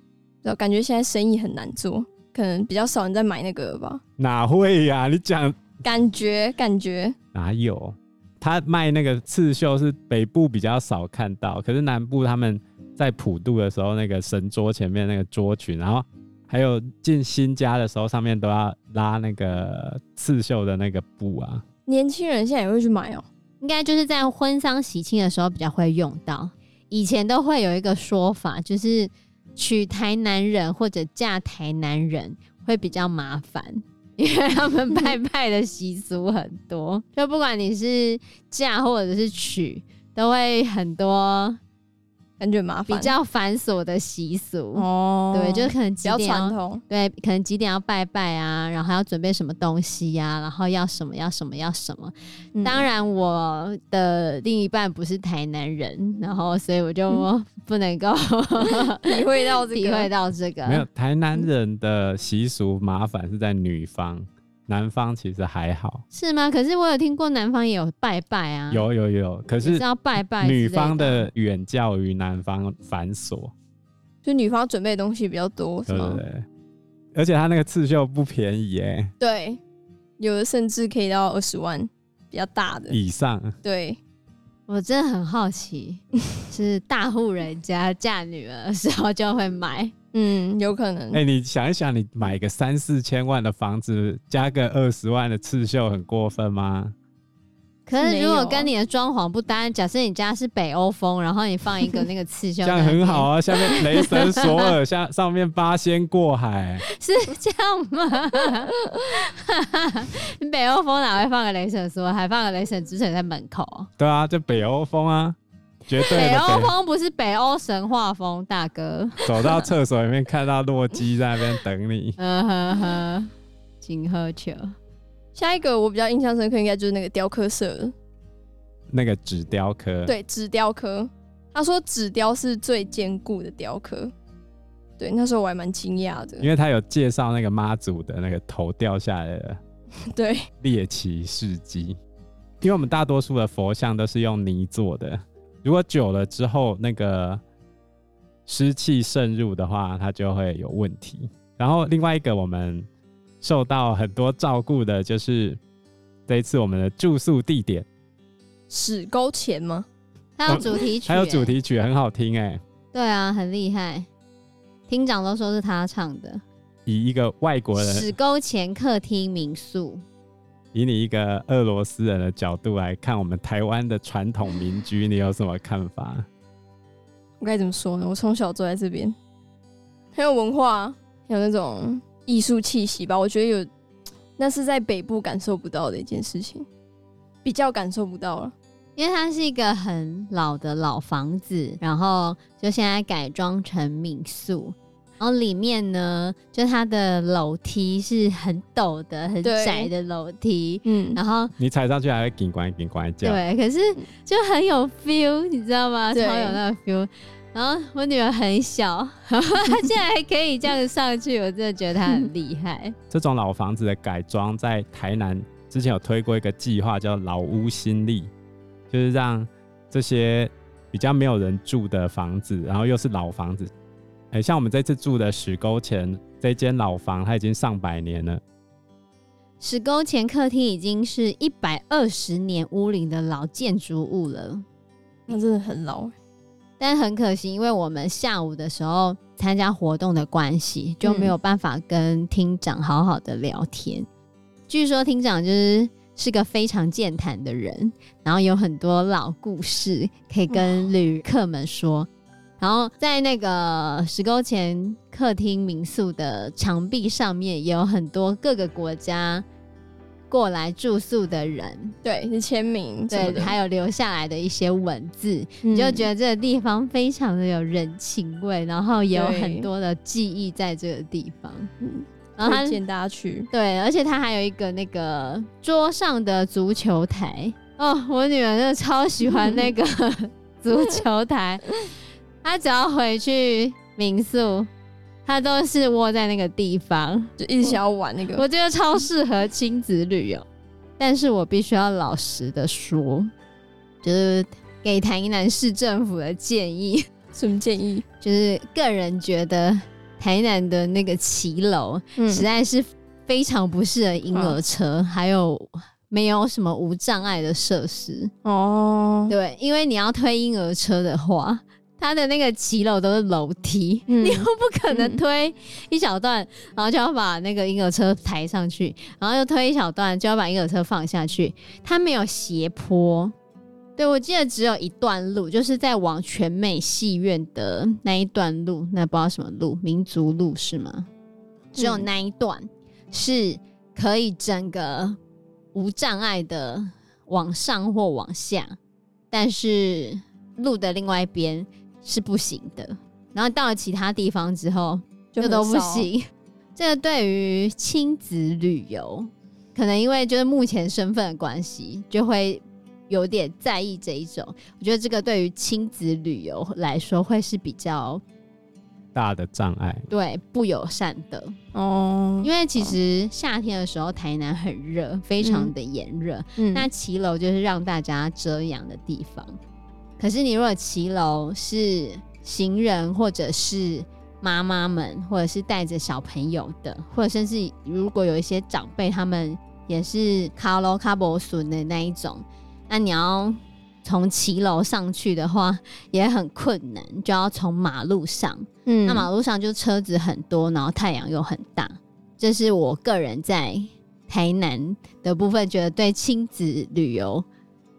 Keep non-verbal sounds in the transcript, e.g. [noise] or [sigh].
然后感觉现在生意很难做，可能比较少人在买那个吧。哪会呀、你讲感觉感觉，哪有？他卖那个刺绣是北部比较少看到，可是南部他们在普渡的时候，那个神桌前面那个桌裙，然后还有进新家的时候，上面都要拉那个刺绣的那个布啊。年轻人现在也会去买哦、应该就是在婚丧喜庆的时候比较会用到。以前都会有一个说法，就是娶台南人或者嫁台南人会比较麻烦，因为他们 [laughs] 拜拜的习俗很多，就不管你是嫁或者是娶，都会很多感觉很麻比烦。较繁琐的习俗。哦对，就可能比几较点啊传要统。对，可能几点要拜拜啊，然后要准备什么东西呀、然后要什么要什么要什么，嗯当，然，我的另一半不是台南人，然后所以我就不能 [laughs] 够体会到这嗯个体会到这个。没有台南人的习俗麻烦是在女方，男方其实还好。是吗？可是我有听过南方也有拜拜啊，有有有，可也是是要拜拜之类女方的远较于男方繁琐。就女方准备的东西比较多，是对吗对？对，而且他那个刺绣不便宜耶、对，有的甚至可以到二十万，比较大的。以上。对，我真的很好 [laughs] 奇，是大户人家嫁女儿的时候就会买，嗯，有可能。哎、你想一想，你买个三四千万的房子，加个二十万的刺绣，很过分吗？可是没如果有啊跟你的装潢不搭，假设你家是北欧风，然后你放一个那个刺绣， [laughs] 这样很好，啊！下面雷神索尔，下上面八仙过海，是这样 [laughs] 吗？北欧风哪会放个雷神说，还放个雷神之神在门口？对啊，这北欧风啊，绝对北的欧北。风不是北欧神话风，大哥。走到厕所里面看到洛基在那边等你，嗯呵呵，请喝酒。下一个我比较印象深刻，应该就是那个雕刻社了。那个纸雕刻，，对，纸雕刻。他说纸雕是最坚固的雕刻。对，那时候我还蛮惊讶的。因为他有介绍那个妈祖的那个头掉下来的对， [laughs] 猎奇事迹，因为我们大多数的佛像都是用泥做的，如果久了之后那个湿气渗入的话，它就会有问题。然后另外一个我们受到很多照顾的，就是这一次我们的住宿地点，史沟前吗？它有主题曲、还有主，题曲很好听哎、对啊，很厉害。厅长都说是他唱的，以一个外国《人，史沟前客厅民宿以你一个俄罗斯人的角度来看我们台湾的传统民居，你有什么看法？我该怎么说呢？我从小坐在这边，很有文化啊，很有那种艺术气息吧。我觉得有，那是在北部感受不到的一件事情，比较感受不到了。》，因为它是一个很老的老房子，然后就现在改装成民宿。然后里面呢，就它的楼梯是很陡的、很对窄的楼梯，嗯，然后你踩上去还会警官警官叫，对，可是就很有 feel，你知道吗？超对有那个 feel。然后我女儿很小，她竟然还可以这样子上去，我真的觉得她很厉害。这种老房子的改装，在台南之前有推过一个计划，叫“老屋新力”，就是让这些比较没有人住的房子，然后又是老房子，哎，像我们这次住的石沟前这间老房，它已经上百年了， [laughs] 石沟前客厅已经是一百二十年屋龄的老建筑物了，那真的很老欸、但很可惜，因为我们下午的时候参加活动的关系，就嗯没有办法跟厅长好好的聊天。据说厅长就是是个非常健谈的人，然后有很多老故事可以跟旅客们说。然后在那个石沟前客厅民宿的墙壁上面，也有很多各个国家过来住宿的人，对，是签名什么对，的，嗯还有留下来的一些文字。你你就觉得这个地方非常的有人情味，然后也有很多的记忆在这个地方。然后它嗯推荐大家去。对，而且它还有一个那个桌上的足球台哦，我女儿就超喜欢那 [laughs] 个足球台，她只要回去民宿，她都是窝在那个地方。就一直想要玩那个，我觉得超适合亲子旅游。但是我必须要老实的说，就是给台南市政府的建议，什么建议？就是个人觉得台南的那个骑楼嗯实在是非常不适合婴儿车，还有没有什么无障碍的设施。哦，对，因为你要推婴儿车的话，它的那个骑楼都是楼梯，[laughs] 嗯你又不可能嗯推一小段，然后就要把那个婴儿车抬上去，然后又推一小段，就要把婴儿车放下去。它没有斜坡，对我记得只有一段路，就是在往全美戏院的那一段路，那不知道什么路，民族路是吗？只有那一段是可以整个无障碍的往上或往下，但是路的另外一边是不行的。然后到了其他地方之后，这很都不少。行。 [laughs] 这个对于亲子旅游，可能因为就是目前身份的关系，就会有点在意这一种。我觉得这个对于亲子旅游来说，会是比较大的障碍。对不友善的。哦，因为其实夏天的时候，台南很热，非常的炎热。嗯那骑楼就是让大家遮阳的地方。可是你如果骑楼是行人或者是妈妈们，或者是带着小朋友的，或者甚至如果有一些长辈他们也是卡楼卡博损的那一种，那你要从骑楼上去的话也很困难，就要从马路上。嗯那马路上就车子很多，然后太阳又很大，这是我个人在台南的部分觉得对亲子旅游